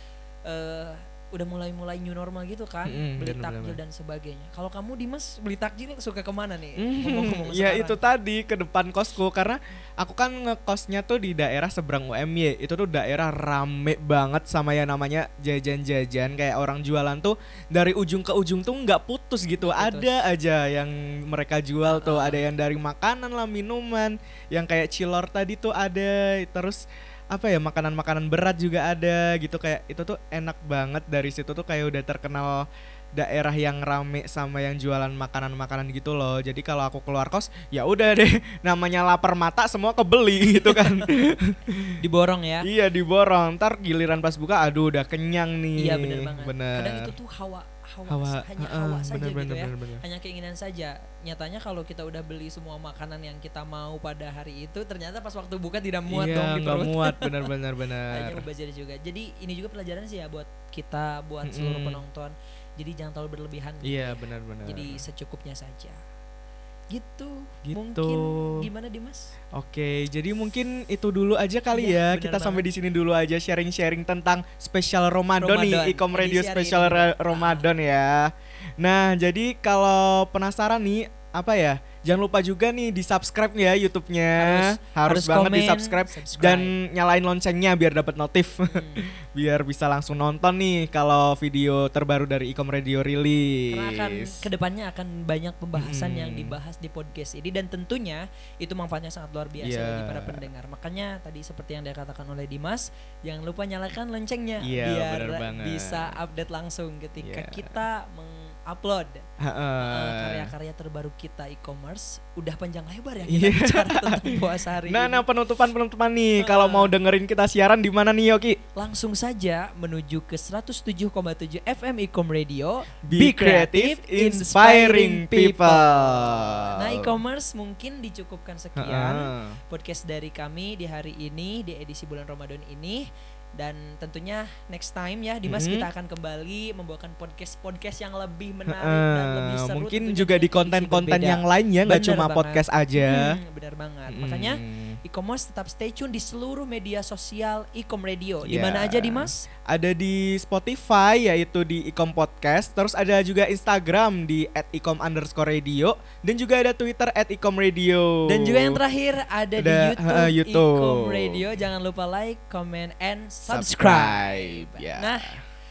eh udah mulai-mulai new normal gitu kan, Mm-mm, beli bener, takjil bener. dan sebagainya. Kalau kamu Dimas beli takjil suka ke mana nih? Ngomong-ngomong ya sekarang. itu tadi ke depan kosku karena aku kan ngekosnya tuh di daerah seberang UMY itu tuh daerah rame banget sama yang namanya jajan-jajan kayak orang jualan tuh dari ujung ke ujung tuh nggak putus gitu putus. ada aja yang mereka jual tuh Uh-uh. ada yang dari makanan lah minuman yang kayak cilor tadi tuh ada terus apa ya makanan-makanan berat juga ada gitu kayak itu tuh enak banget dari situ tuh kayak udah terkenal daerah yang rame sama yang jualan makanan-makanan gitu loh. Jadi kalau aku keluar kos, ya udah deh, namanya lapar mata semua kebeli gitu kan. diborong ya. iya diborong. Ntar giliran pas buka, aduh udah kenyang nih. Iya bener banget. Bener. Kadang itu tuh hawa hawa, Hawa, hanya heeh, hawa saja bener, gitu bener, ya. bener, bener. Hanya keinginan saja. Nyatanya kalau kita udah beli semua makanan yang kita mau pada hari itu, ternyata pas waktu buka tidak muat iya, dong di perut. muat, bener-bener Akhirnya bener. mubazir juga. Jadi ini juga pelajaran sih ya buat kita, buat seluruh Mm-mm. penonton. Jadi jangan terlalu berlebihan. gitu Iya ya. bener-bener. Jadi secukupnya saja. Gitu. Gitu. Mungkin gimana Dimas? Oke, jadi mungkin itu dulu aja kali Iya, ya. bener Kita sampai banget. di sini dulu aja sharing-sharing tentang spesial Ramadan, Ramadan, nih, Ikom Radio spesial Ramadan ya. Nah, jadi kalau penasaran nih apa ya? Jangan lupa juga nih di subscribe ya YouTube-nya. Harus, harus banget di komen, subscribe subscribe. dan nyalain loncengnya biar dapat notif, Hmm. biar bisa langsung nonton nih kalau video terbaru dari Ikom Radio rilis. Karena akan ke depannya akan banyak pembahasan Mm-mm. yang dibahas di podcast ini dan tentunya itu manfaatnya sangat luar biasa Iya. bagi para pendengar. Makanya tadi seperti yang dikatakan oleh Dimas, jangan lupa nyalakan loncengnya Iya, biar banget. bisa update langsung ketika Iya. kita mengupload Heeh. uh, karya-karya terbaru kita e-commerce. Udah panjang lebar ya kita bicara tentang puasa hari Nah, ini. nah penutupan penutupan nih. Kalau Ah. mau dengerin kita siaran di mana nih Yoki? Langsung saja menuju ke 107,7 FM Ecom Radio. Be creative, inspiring people. Nah, e-commerce mungkin dicukupkan sekian Heeh. podcast dari kami di hari ini di edisi bulan Ramadan ini dan tentunya next time ya Dimas Mhm. kita akan kembali membawakan podcast-podcast yang lebih menarik Heeh, dan lebih seru mungkin juga di konten-konten yang lain ya, nggak cuma banget. podcast aja. Hmm, benar banget. Mm. Makanya e-commerce tetap stay tune di seluruh media sosial e-com radio. Di Ya. mana aja Dimas? ada di Spotify yaitu di Ikom Podcast, terus ada juga Instagram di @ikom underscore radio dan juga ada Twitter @ikom radio. Dan juga yang terakhir ada, di Ada, YouTube, uh, YouTube. Ecom Radio. Jangan lupa like, comment, and subscribe. subscribe. Ya. Nah,